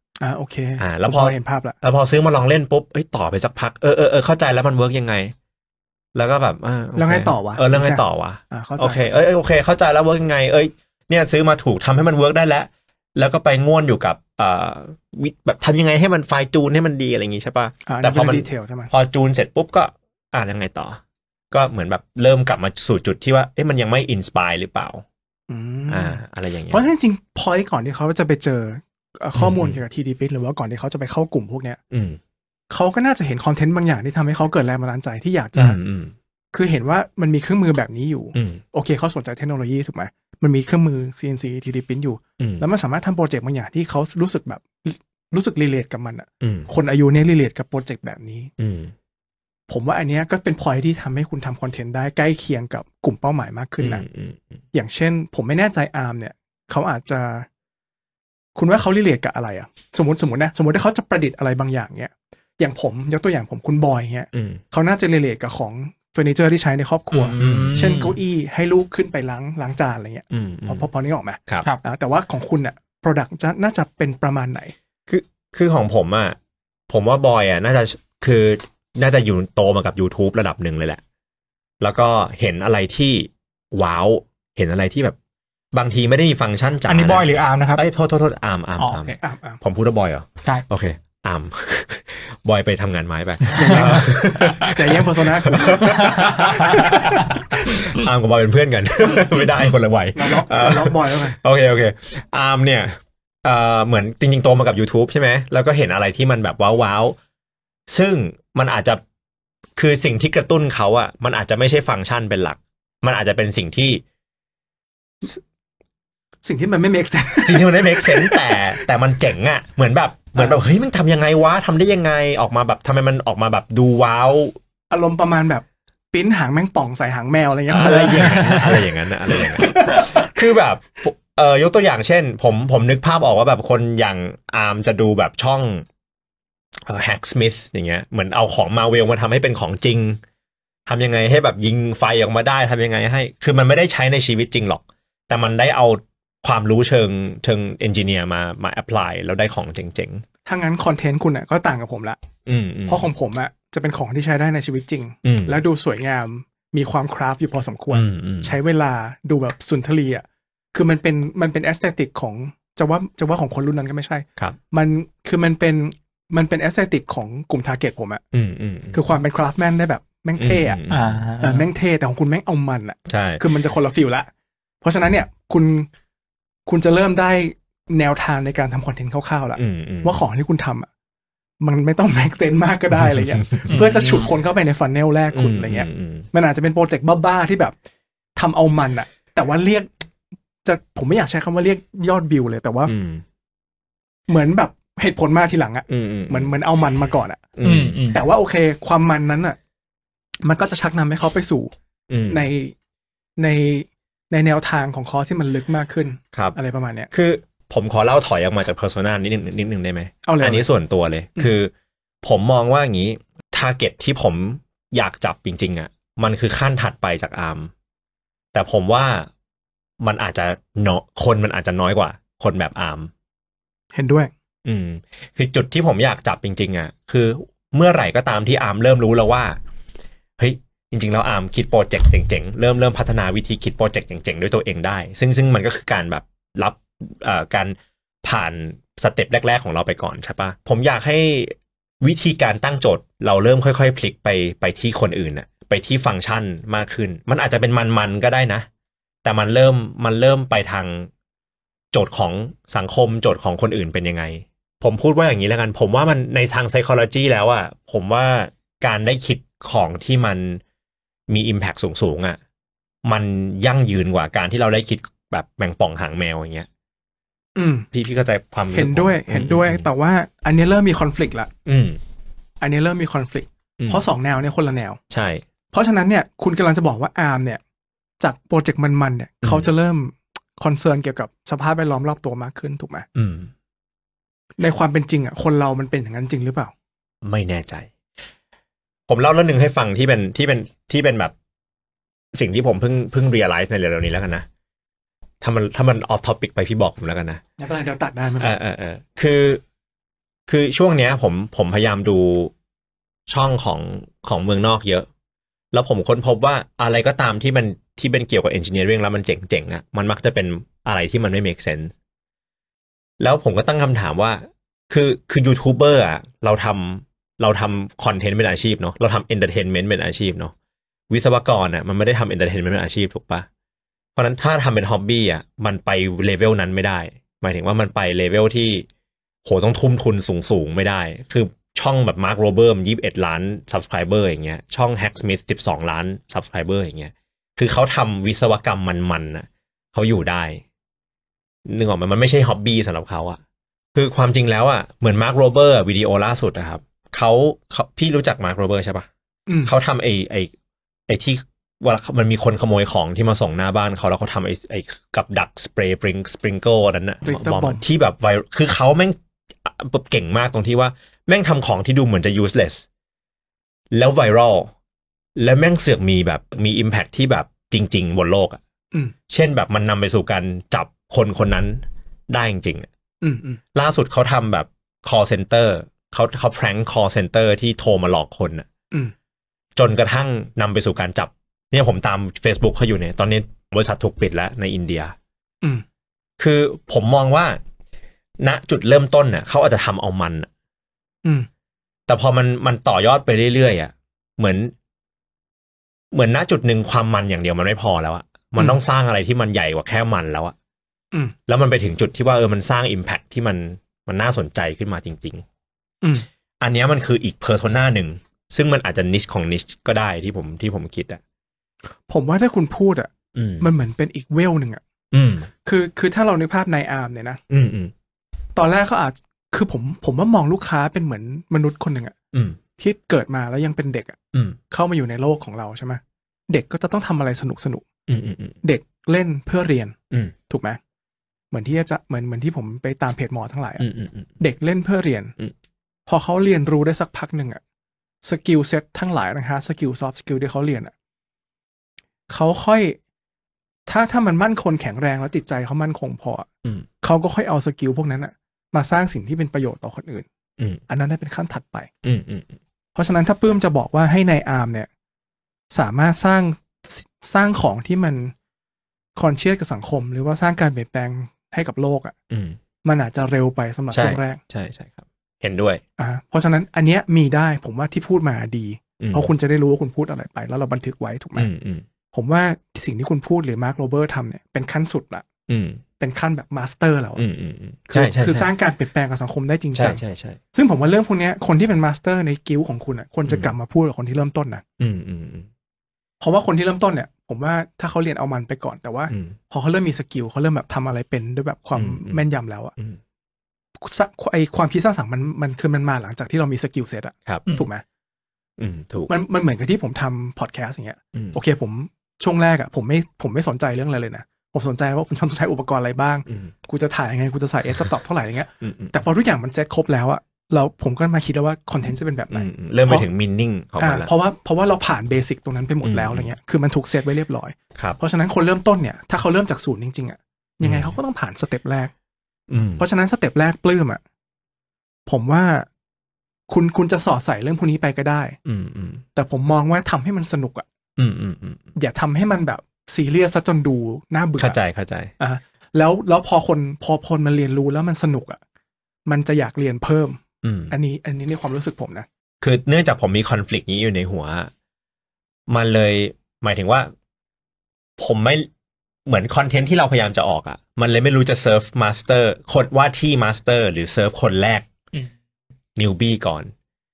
อ่าโอเค อ่าแล้วพอ ผมเห็นภาพละ แล้วพอซื้อมาลองเล่นปุ๊บ เอ้ยต่อไปสักพัก เออเออเออเข้าใจแล้วมันเวิร์กยังไง แล้วก็แบบอ่าโเค แล้วไงต่อวะ เออแล้วไงต่อวะ อ่าเข้าใจ โอเค เอ้ยเอ้ยโอเค เข้าใจแล้วเวิร์กยังไง เอ้ย เนี่ยซื้อมาถูกทำให้มันเวิร์กได้แล้ว แล้วก็ไปง่วนอยู่กับเอ่อวิแบบทำยังไงให้มันไฟจูนให้มันดีอะไรอย่างงี้ใช่ปะ อ่า แต่พแต่พ อ อ มั มัน นดีเทลใช่ไหม พอจูนเสร็จปุ๊บก็ อ่ายังไงต่อ ก็เหมือนแบบเริ่มกลับมาสู่จุดที่ว่า เอ๊ะมันยังไม่อินสปายหรือเปล่า อืม อ่า อะไรอย่างเงี้ เพ ย ราะฉะนั้นจริงพอยก่อนที่เขาจะไปเจอเอ่อข้อมูล อืม เกี่ยวกับทีดีพิหรือว่าก่อนที่เขาจะไปเข้ากลุ่มพวกเนี้ย อืม เขาก็น่าจะเห็นคอนเทนต์บางอย่างที่ทำให้เขาเกิดแรงบันดาลใจที่อยากจะ อืมอืม คือเห็นว่ามันมีเครื่องมือแบบนี้อยู่ อืม โอเคเขาสนใจเทคโนโลยีถูกไหมมันมีเครื่องมือ CNC 3D print อยู่ อืม แล้วมันสามารถทำโปรเจกต์บางอย่างที่เขารู้สึกแบบรู้สึกรีเลทกับมันอะ อืม คนอายุเนี้ยรีเลทกับโปรเจกต์แบบนี้ อืม ผมว่าอันเนี้ยก็เป็นพอยที่ทำให้คุณทำคอนเทนต์ได้ใกล้เคียงกับกลุ่มเป้าหมายมากขึ้นนะ อืมอืม อย่างเช่น ผมไม่แน่ใจอาร์มเนี่ยเขาอาจจะ คุณว่าเขารีเลทกับอะไรอะสมมติสมมตินะสมมติถ้าเขาจะประดิษฐ์อะไรบางอย่างเนี่ยอย่างผมยกตัวอย่างผมคุณบอยเนี่ย อืม เขาน่าจะรีเลทกับของเฟอร์นิเจอร์ที่ใช้ในครอบครัว อืม เช่นเก้าอี้ให้ลูกขึ้นไปล้างล้างจานอะไรเงี้ย อืม พอพอพอนี้ออกไหม ครับ ครับ อ่าแต่ว่าของคุณอะ product จะน่าจะเป็นประมาณไหน คือคือของผมอ่ะผมว่าบอยอ่ะน่าจะคือน่าจะอยู่โตมากับ YouTube ระดับหนึ่งเลยแหละ แล้วก็เห็นอะไรที่ว้าว เห็นอะไรที่แบบบางทีไม่ได้มีฟังก์ชันจ๋า อันนี้บอยหรืออาร์มนะครับ ไอ้ยโทษโทษโทษอาร์มอาร์ม อ๋อ อาร์ โอ ม เค อ่าอ่า ผมพูดว่าบอยเหรอ ใช่ โอเคอาร์ม บอยไปทำงานไม้ไป แต่แย่งโฆษ ณากู อาร์มกับบอยเป็นเพื่อน กัน ไม่ได้คนละวัย เราล็อกเราล็อกบอยแล้วไง โอเค โอเค อาร์มเนี่ยเอ่อเหมือนจริงๆโตมากับ YouTube ใช่ไหม แล้วก็เห็นอะไรที่มันแบบว้าวๆ ซึ่งมันอาจจะคือสิ่งที่กระตุ้นเขาอะมันอาจจะไม่ใช่ฟังก์ชันเป็นหลัก มันอาจจะเป็นสิ่งที่ สิ่งที่มันไม่ make sense สิ่งที่มันไม่ make sense แต่แต่มันเจ๋งอะเหมือนแบบเหมือนแบบเฮ้ยมันทำยังไงวะทำได้ยังไงออกมาแบบทำไมมันออกมาแบบดูว้าว อารมณ์ประมาณแบบปิ้นหางแมงป่องใส่หางแมวอะไรเงี้ย อะไรอย่างนั้นนะ อะไรอย่างนั้นนะอะไรอย่างนั้น คือแบบเอ่อยกตัวอย่างเช่น ผมผมนึกภาพออกว่าแบบคนอย่างอาร์มจะดูแบบช่องเอ่อแฮกสมิธอย่างเงี้ยเหมือนเอาของมาเวลมาทำให้เป็นของจริงทำยังไงให้แบบยิงไฟออกมาได้ทำยังไงให้ คือมันไม่ได้ใช้ในชีวิตจริงหรอก แต่มันได้เอาความรู้เชิงเชิงเอนจิเนียร์มามาแอพพลายแล้วได้ของเจ๋ง ถ้างั้นคอนเทนต์คุณอ่ะก็ต่างกับผมละ ๆอืมม เพราะของผมอ่ะจะเป็นของที่ใช้ได้ในชีวิตจริง อืม แล้วดูสวยงามมีความคราฟอยู่พอสมควร อืมอืม ใช้เวลาดูแบบสุนทรีย์อ่ะคือมันเป็นมันเป็นแอสเตติกของจะว่าจะว่าของคนรุ่นนั้นก็ไม่ใช่ ครับ มันคือมันเป็นมันเป็นแอสเตติกของกลุ่มทาร์เก็ตผมอ่ะ อืมอืม คือความเป็นคราฟแมนได้แบบแม่งเท่อ่ะ ม อ่า เออแม่งเท่แต่ของคุณแม่งเอามันอ่ะ ใช่ คือมันจะคนละฟิลละ เพราะฉะนั้นเนี่ยคุณคุณจะเริ่มได้แนวทางในการทำคอนเทนต์คร่าวๆละ มม ว่าของที่คุณทำอ่ะมันไม่ต้องแม็กเซนมากก็ได้อะไร เงี้ย อืม เพื่อจะฉุดคนเข้าไปในฟันเนลแรกคุณอะไรเงี้ย มม มันอาจจะเป็นโปรเจกต์บ้าๆที่แบบทำเอามันอ่ะ แต่ว่าเรียกจะผมไม่อยากใช้คำว่าเรียกยอดวิวเลย แต่ว่า อืม เหมือนแบบเหตุผลมาทีหลังอ่ะ อืม เหมือนเหมือนเอามันมาก่อนอ่ะ อืม อืม แต่ว่าโอเค ความมันนั้นอ่ะ มันก็จะชักนำให้เขาไปสู่ อืม ในในในแนวทางของคอร์สที่มันลึกมากขึ้น ครับ อะไรประมาณเนี้ย คือผมขอเล่าถอยออกมาจากเพอร์โซนานิดนึงนิดนึงได้ไหม เอาเลย นนี้ส่วนตัวเลย คือผมมองว่าอย่างนี้ทาร์เก็ตที่ผมอยากจับจริง ๆ อ่ะ มันคือขั้นถัดไปจากอาร์มแต่ผมว่ามันอาจจะเนาะคนมันอาจจะน้อยกว่า คนแบบอาร์ม เห็นด้วย อืมคือจุดที่ผมอยากจับจริงๆอ่ะคือเมื่อไหร่ก็ตามที่อาร์มเริ่มรู้แล้วว่าเฮ้ยจริงๆแล้วอาร์มคิดโปรเจกต์เจ๋งๆเริ่มเริ่มพัฒนาวิธีคิดโปรเจกต์เจ๋งๆด้วยตัวเองได้ ซึ่งซึ่งมันก็คือการแบบรับเอ่อการผ่านสเต็ปแรก ๆ ของเราไปก่อนใช่ปะผมอยากให้วิธีการตั้งโจทย์เราเริ่มค่อยๆ พลิกไปไปที่คนอื่นน่ะไปที่ฟังก์ชันมากขึ้น มันอาจจะเป็นมันๆก็ได้นะ แต่มันเริ่มมันเริ่มไปทางโจทย์ของสังคมโจทย์ของคนอื่นเป็นยังไง ผมพูดว่าอย่างนี้แล้วกัน ผมว่ามันในทาง psychology แล้วอะผมว่าการได้คิดของที่มันมี impact สูงๆอะมันยั่งยืนกว่าการที่เราได้คิด แบบแมงป่องหางแมวอย่างเงี้ย อืม พี่พี่เข้าใจความรู้สึก เห็นด้วย ผม เห็นด้วย แต่ว่าอันนี้เริ่มมีคอน FLICT ละ อืม อันนี้เริ่มมีคอน FLICT ม เพราะสองแนวเนี่ยคนละแนว ใช่ เพราะฉะนั้นเนี่ยคุณกำลังจะบอกว่าอาร์มเนี่ย จากโปรเจกต์มันๆเนี่ย อืม เขาจะเริ่มคอนเซิร์นเกี่ยวกับสภาพแวดล้อมรอบตัวมากขึ้นถูกไหม อืม ในความเป็นจริงอ่ะคนเรามันเป็นอย่างนั้นจริงหรือเปล่า ไม่แน่ใจ ผมเล่าเรื่องหนึ่งให้ฟังที่เป็นที่เป็นที่เป็นแบบ สิ่งที่ผมเพิ่งเพิ่งเรียลไลซ์ในเร็วๆนี้แล้วกันนะ ถ้ามันถ้ามันออฟท็อปิกไปพี่บอกผมแล้วกันนะ ไม่เป็นไรเดี๋ยวตัดได้ไหมค เอ รับ อเออเออคือ คือช่วงเนี้ย ผมผมพยายามดูช่องของของเมืองนอกเยอะ แล้วผมค้นพบว่าอะไรก็ตามที่มันที่เป็นเกี่ยวกับเอนจิเนียริงแล้วมันเจ๋งๆอะมันมักจะเป็นอะไรที่มันไม่ make sense แล้วผมก็ตั้งคำถามว่า คือคือยูทูบเบอร์อะเราทำเราทำคอนเทนต์เป็นอาชีพเนาะเราทำเอนเตอร์เทนเมนต์เป็นอาชีพเนาะวิศวกรอะมันไม่ได้ทำเอนเตอร์เทนเมนต์เป็นอาชีพถูกปะเพราะฉะนั้นถ้าทำเป็นฮ็อบบี้อะมันไปเลเวลนั้นไม่ได้ หมายถึงว่ามันไปเลเวลที่โหต้องทุ่มทุนสูงสูงๆไม่ได้ คือช่องแบบมาร์คโรเบิร์มยี่สิบเอ็ดล้าน subscriber อย่างเงี้ยช่องแฮกสมิธสิบสองล้าน subscriber อย่างเงี้ย คือเขาทำวิศวกรรมมันๆน่ะเขาอยู่ได้ นึกออกไหมมันไม่ใช่ฮ็อบบี้สำหรับเขาอะคือความจริงแล้วอะเหมือนมาร์คโรเบอร์วิดีโอล่าสุดนะครับเขาเขาพี่รู้จักมาร์คโรเบอร์ใช่ปะ อืม เขาทำไอ้ไอ้ไอ้ที่เวลามันมีคนขโมยของที่มาส่งหน้าบ้านเขาแล้วเขาทำไอ้ไอ้กับดักสเปรย์ปริงสปริงเกิลนั้นนะ Sprinkle บอม bomb ที่แบบไวรัลคือเขาแม่งแบบเก่งมากตรงที่ว่าแม่งทำของที่ดูเหมือนจะ useless แล้วไวรัลแล้วแม่งเสือกมีแบบมี impact ที่แบบจริง ๆ บนโลกอะ อืม เช่นแบบมันนำไปสู่การจับคนคนนั้นได้จริงๆอะ อืมอืม ล่าสุดเขาทำแบบ call center เขาเขา prank call center ที่โทรมาหลอกคนน่ะ อืม จนกระทั่งนำไปสู่การจับ เนี่ยผมตาม Facebook เขาอยู่เนี่ย ตอนนี้บริษัทถูกปิดแล้วในอินเดีย อืม คือผมมองว่า ณจุดเริ่มต้นน่ะเขาอาจจะทำเอามันน่ะ อืม แต่พอมันมันต่อยอดไปเรื่อยๆอ่ะเหมือน เหมือนณจุดหนึ่งความมันอย่างเดียวมันไม่พอแล้วอ่ะมันต้องสร้างอะไรที่มันใหญ่กว่าแค่มันแล้วอ่ะ อืม แล้วมันไปถึงจุดที่ว่าเออมันสร้าง Impact ที่มันมันน่าสนใจขึ้นมาจริง ๆ อืม อันเนี้ยมันคืออีกเพอร์โซนาหนึ่ง ซึ่งมันอาจจะนิชของนิชก็ได้ที่ผมที่ผมคิดอ่ะ ผมว่าถ้าคุณพูดอ่ะ อืม มันเหมือนเป็นอีกเวลหนึ่งอ่ะ อืม คือคือถ้าเรานึกภาพนายอาร์มเนี่ยนะ อืมอืม ตอนแรกเขาอาจคือผมผมว่ามองลูกค้าเป็นเหมือนมนุษย์คนหนึ่งอ่ะ อืม ที่เกิดมาแล้วยังเป็นเด็กอ่ะ อืม เข้ามาอยู่ในโลกของเราใช่ไหมเด็กก็จะต้องทำอะไรสนุกสนุก อืมอืมอืม เด็กเล่นเพื่อเรียน อืม ถูกไหมเหมือนที่อาจะเหมือนเหมือนที่ผมไปตามเพจหมอทั้งหลายอะ อืมอืมอืม เด็กเล่นเพื่อเรียน อืม พอเขาเรียนรู้ได้สักพักหนึ่งอะสกิลเซ็ตทั้งหลายนะฮะสกิลซอฟต์สกิลที่เขาเรียนอะเขาค่อย ถ้าถ้ามันมั่นคงแข็งแรงแล้วจิตใจเขามั่นคงพออะ อืม เขาก็ค่อยเอาสกิลพวกนั้นอะมาสร้างสิ่งที่เป็นประโยชน์ต่อคนอื่น อืม อันนั้นน่ะเป็นขั้นถัดไป อืมอืม เพราะฉะนั้นถ้าปื้มจะบอกว่าให้ในายอาร์มเนี่ย สามารถสร้างสร้างของที่มันคอนเชียสกับสังคม หรือว่าสร้างการเปลี่ยนแปลงให้กับโลกอะ่ะ อืม มันอาจจะเร็วไปสำหรับ ใช่ ช่วงแรก ใช่ใช่ครับ เห็นด้วย อ่าเพราะฉะนั้นอันเนี้ยมีได้ผมว่าที่พูดมาดี อืม เพราะคุณจะได้รู้ว่าคุณพูดอะไรไป แล้วเราบันทึกไว้ถูกไหม อืมอืม ผมว่าสิ่งที่คุณพูดหรือมาร์คโรเบอร์ทำเนี่ยเป็นขั้นสุดละ อืม เป็นขั้นแบบมาสเตอร์แล้วอะ อืมอืมอืม คื ใช่ใช่ คือ ใช่ สร้างการเปลี่ยนแปลงกับสังคมได้จริง ใช่ จัง ใช่ใช่ ซึ่งผมว่าเรื่องพวกเนี้ยคนที่เป็นมาสเตอร์ในกิลด์ของคุณอ่ะควรจะกลับมาพูดกับคนที่เริ่มต้นนะ อืมอืมอืม เพราะว่าคนที่เริ่มต้นเนี่ย ผมว่าถ้าเขาเรียนเอามันไปก่อนแต่ว่า อืม พอเขาเริ่มมีสกิลเขาเริ่มแบบทำอะไรเป็นด้วยแบบความ อืมอืม แม่นยำแล้วอะ อืม สะไอความคิดสร้างสรรค์มันมันคือมันมาหลังจากที่เรามีสกิลเซ็ตอะ ครับ ถูกไหม อืมถูก มันมันเหมือนกับที่ผมทำพอดแคสต์อย่างเงี้ย อืม โอเคผมช่วงแรกอะผมไม่ผมไม่สนใจเรื่องอะไรเลยนะ ผมสนใจว่า ผมต้องใช้อุปกรณ์อะไรบ้าง อืม กูจะถ่ายยังไงกูจะใส่เอสต็อปเท่าไหร่อย่างเงี้ย อืมอืม แต่พอทุกอย่างมันเซ็ตครบแล้วอะเราผมก็มาคิดแล้วว่าคอนเทนต์จะเป็นแบบไหน อืมอืมเริ่มไปถึงมินนิ่งของ อ่า มันแล้ว เพราะว่าเพราะว่าเราผ่านเบสิกตรงนั้นไปหมด อืม แล้วอะไรเงี้ยคือมันถูกเซตไว้เรียบร้อย ครับ เพราะฉะนั้นคนเริ่มต้นเนี่ยถ้าเขาเริ่มจากศูนย์จริงๆอ่ะยังไง อืม เขาก็ต้องผ่านสเต็ปแรก อืม เพราะฉะนั้นสเต็ปแรกปลื้มอ่ะผมว่าคุณคุณจะสอดใส่เรื่องพวกนี้ไปก็ได้ อืมอืม แต่ผมมองว่าทำให้มันสนุกอ่ะ อืมอืมอืม อย่าทำให้มันแบบซีเรียสซะจนดูน่าเบื่อ เข้าใจเข้าใจ อ่ะแล้วแล้วพอคนพอคนมันเรียนรู้แล้วมันสนุกอ่ะมันจะอยากเรียนเพิ่ม อืม อันนี้อันนี้ในความรู้สึกผมนะ คือเนื่องจากผมมีคอน FLICT นี้อยู่ในหัว มันเลยหมายถึงว่า ผมไม่เหมือนคอนเทนต์ที่เราพยายามจะออกอะ่ะ มันเลยไม่รู้จะเซิร์ฟมาสเตอร์คนว่าที่มาสเตอร์หรือเซิร์ฟคนแรก อืม นิวบี้ก่อน